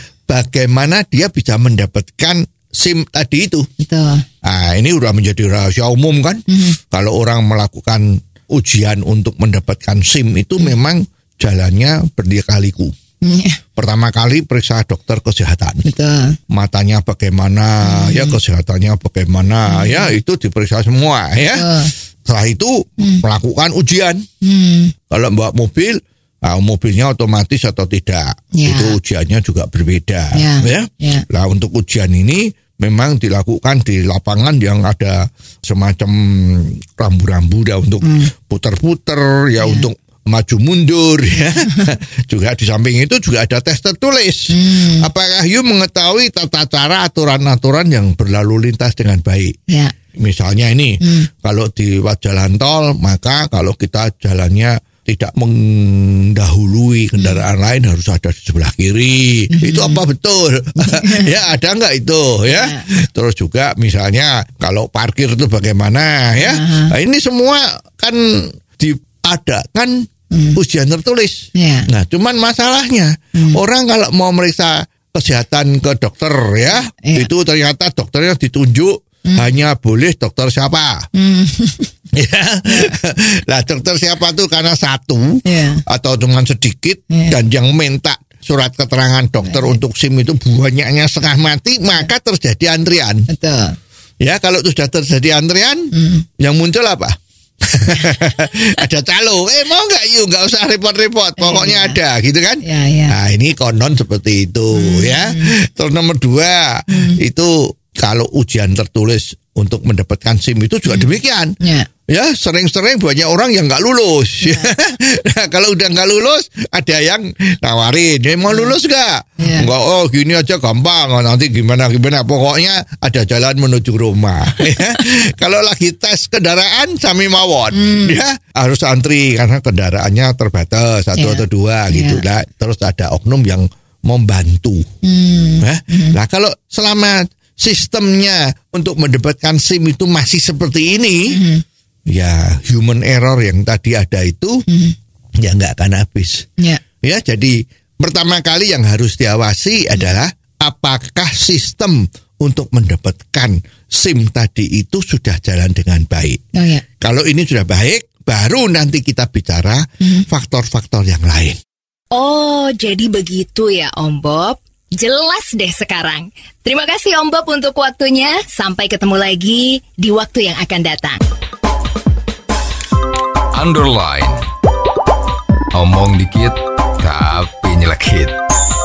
bagaimana dia bisa mendapatkan SIM tadi itu. Betul. Ah, ini udah menjadi rahasia umum kan? Kalau orang melakukan ujian untuk mendapatkan SIM itu memang jalannya berliku Ya. Pertama kali periksa dokter kesehatan Betul. matanya bagaimana, ya kesehatannya bagaimana, ya itu diperiksa semua ya. Betul. Setelah itu melakukan ujian. Hmm. Kalau bawa mobil, ah, mobilnya otomatis atau tidak, Ya. itu ujiannya juga berbeda, Ya. ya. Ya. Nah untuk ujian ini memang dilakukan di lapangan yang ada semacam rambu-rambu ya untuk putar-putar, ya untuk maju mundur ya. juga di samping itu juga ada tes tertulis. Apakah you mengetahui tata cara aturan-aturan yang berlalu lintas dengan baik? Ya. Misalnya ini, kalau di jalan tol, maka kalau kita jalannya tidak mendahului kendaraan lain harus ada di sebelah kiri. Itu apa betul? ya ada nggak itu ya? Terus juga misalnya kalau parkir itu bagaimana ya? Nah, ini semua kan diadakan ujian tertulis. Ya. Nah, cuman masalahnya orang kalau mau meriksa kesehatan ke dokter ya, Iya. itu ternyata dokternya ditunjuk hanya boleh dokter siapa. Hmm. ya. Lah dokter siapa tuh karena satu Iya. atau cuma sedikit Iya. dan yang minta surat keterangan dokter untuk SIM itu banyaknya setengah mati, maka terjadi antrian. Betul. Ya, kalau sudah terjadi antrian, yang muncul apa? ada calo, eh mau nggak yuk nggak usah repot-repot, pokoknya Iya. ada gitu kan? Ya, ya. Nah ini konon seperti itu ya. Terus nomor dua itu kalau ujian tertulis untuk mendapatkan SIM itu juga demikian. Ya. Ya sering-sering banyak orang yang nggak lulus. nah, kalau udah nggak lulus ada yang nawarin, "Ya, mau lulus nggak? Ya. Iya. Enggak oh gini aja gampang oh, nanti gimana gimana pokoknya ada jalan menuju rumah. Kalau lagi tes kendaraan sami mawon ya harus antri karena kendaraannya terbatas satu Iya. atau dua Iya. gitu lah. Terus ada oknum yang membantu. Hmm. Ya. Nah kalau selama sistemnya untuk mendapatkan SIM itu masih seperti ini, Hmm. ya human error yang tadi ada itu ya nggak akan habis. Ya. Ya, jadi pertama kali yang harus diawasi adalah apakah sistem untuk mendapatkan SIM tadi itu sudah jalan dengan baik. Oh ya. Kalau ini sudah baik, baru nanti kita bicara faktor-faktor yang lain. Oh, jadi begitu ya Om Bob. Jelas deh sekarang. Terima kasih Om Bob untuk waktunya. Sampai ketemu lagi di waktu yang akan datang. Underline. Omong dikit tapi nyelekit.